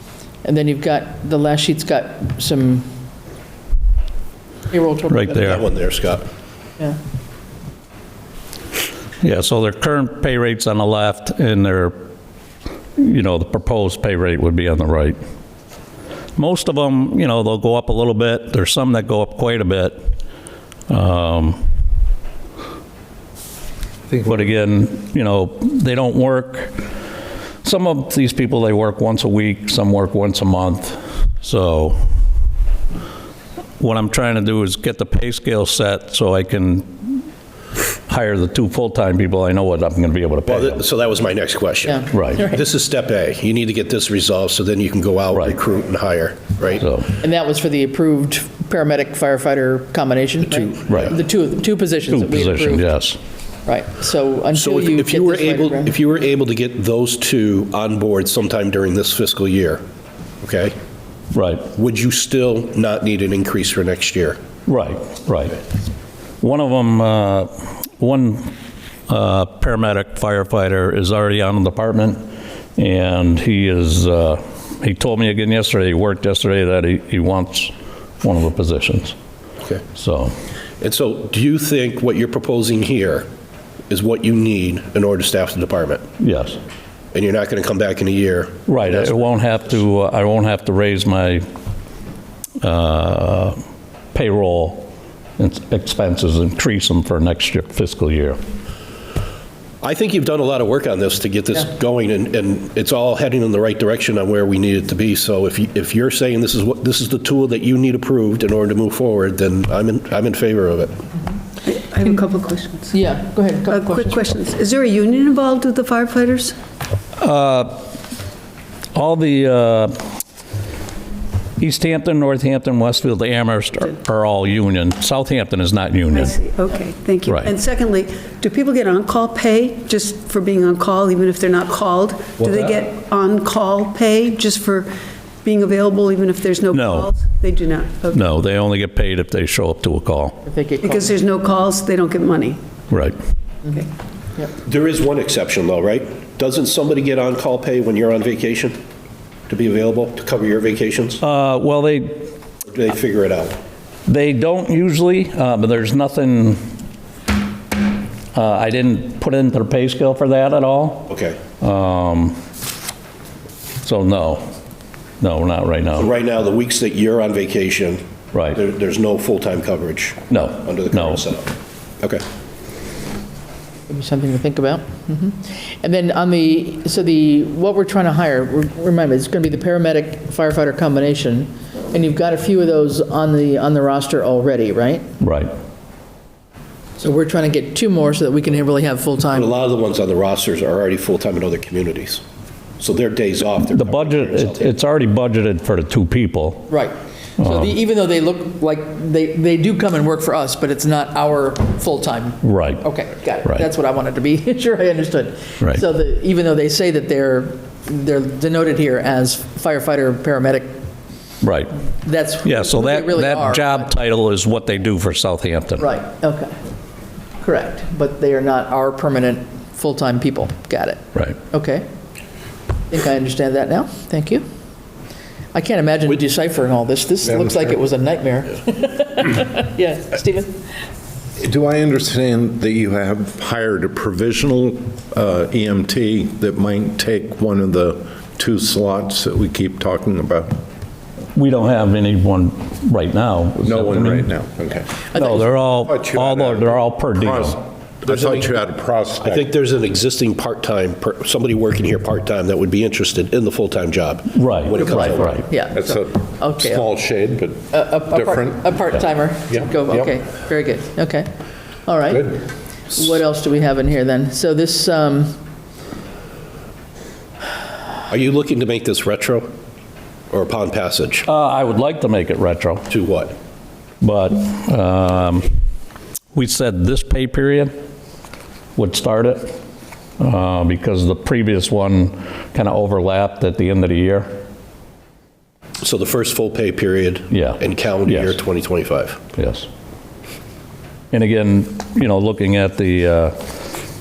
And then you've got, the last sheet's got some payroll total. Right That there. one there, Scott. Yeah. Yeah, so their current pay rate's on the left, and their, you know, the proposed pay rate would be on the right. Most of them, you know, they'll go up a little bit. There's some that go up quite a bit. Um, But again, you know, they don't work, some of these people, they work once a week, some work once a month. So what I'm trying to do is get the pay scale set so I can hire the two full-time people, I know what I'm going to be able to pay Well, them. th- so that was my next question. Yeah. Right. Right. This is step A. You need to get this resolved, so then you can go out, Right. recruit, and hire, right? So, And that was for the approved paramedic firefighter combination, right? Right. The two, two positions two that we approved. positions, yes. Right, so So until if- you get if you were this right able, around- if you were able to get those two on board sometime during this fiscal year, okay, Right, would you still not need an increase for next year? right, right. One of them, uh, one uh, paramedic firefighter is already on the department, and he is, uh, he told me again yesterday, he worked yesterday, that he he wants one of the positions. Okay. So, And so do you think what you're proposing here is what you need in order to staff the department? yes. And you're not going to come back in a year? Right, I won't have to, uh, I won't have to raise my uh, payroll and expenses, increase them for next year- fiscal year. I think you've done a lot of work on this to get this Yeah. going, and, and it's all heading in the right direction on where we need it to be. So if, you- if you're saying this is what, this is the tool that you need approved in order to move forward, then I'm in, I'm in favor of it. I have a couple of questions. Yeah, go ahead, a Uh, couple Quick questions. questions. Is there a union involved with the firefighters? All the uh, East Hampton, Northampton, Westfield, Amherst are- are all union. Southampton is not I union. see. Okay, thank you. Right. And secondly, do people get on-call pay just for being on-call, even if they're not called? Do What's they that? get on-call pay just for being available, even if there's no No. calls? They do not? Okay. No, they only get paid if they show up to a call. If they get called. Because there's no calls, they don't get money? Right. Okay. There is one exception though, right? Doesn't somebody get on-call pay when you're on vacation to be available to cover your vacations? Uh, Well, they, Or do they figure it out? They don't usually, uh, but there's nothing, uh, I didn't put into the pay scale for that at all, Okay. um, so no. No, not right now. Right now, the weeks that you're on vacation. Right. there- There's no full-time coverage. No, Under the no. current setup. Okay. Maybe Something to think about. Mhm. And then on the, so the, what we're trying to hire, re- remind me, it's going to be the paramedic firefighter combination, and you've got a few of those on the, on the roster already, right? Right. So we're trying to get two more so that we can really have But a full-time. lot of the ones on the rosters are already full-time in other communities. So their days off. they're The covering budget, themselves. it- it's already budgeted for the two people. Right. So the- even though they look like, they, they do come and work for us, but it's not our full-time. Right. Okay, got it. Right. That's what I wanted to be sure I understood. Right. So the, even though they say that they're, they're denoted here as firefighter, paramedic, Right. that's who Yeah, so who they that, really are, that job but- title is what they do for Southampton. Right, okay. Correct, but they are not our permanent, full-time people. Got it. Right. Okay. I think I understand that now. Thank you. I can't imagine deciphering all this. This looks like it was a nightmare. Yeah, Stephen? Do I understand that you have hired a provisional uh, EMT that might take one of the two slots that we keep talking about? We don't have anyone right now. No one right now, okay. No, they're all, Thought you all, had a- they're all per Pros- diem. I thought you had a I think prospect. there's an existing part-time, per- somebody working here part-time that would be interested in the full-time job. Right, when it comes right, over. right. Yeah. That's a Okay. small shade, but A- a part- different. A part-timer. Yeah. Go, Yep. okay, very good, okay. All right. Good. What else do we have in here then? So this, um, Are you looking to make this retro or upon passage? Uh, I would like to make it retro. To what? But um, we said this pay period would start it uh, because the previous one kind of overlapped at the end of the year. So the first full pay period? Yeah. In calendar Yes. year 2025? Yes. And again, you know, looking at the, uh,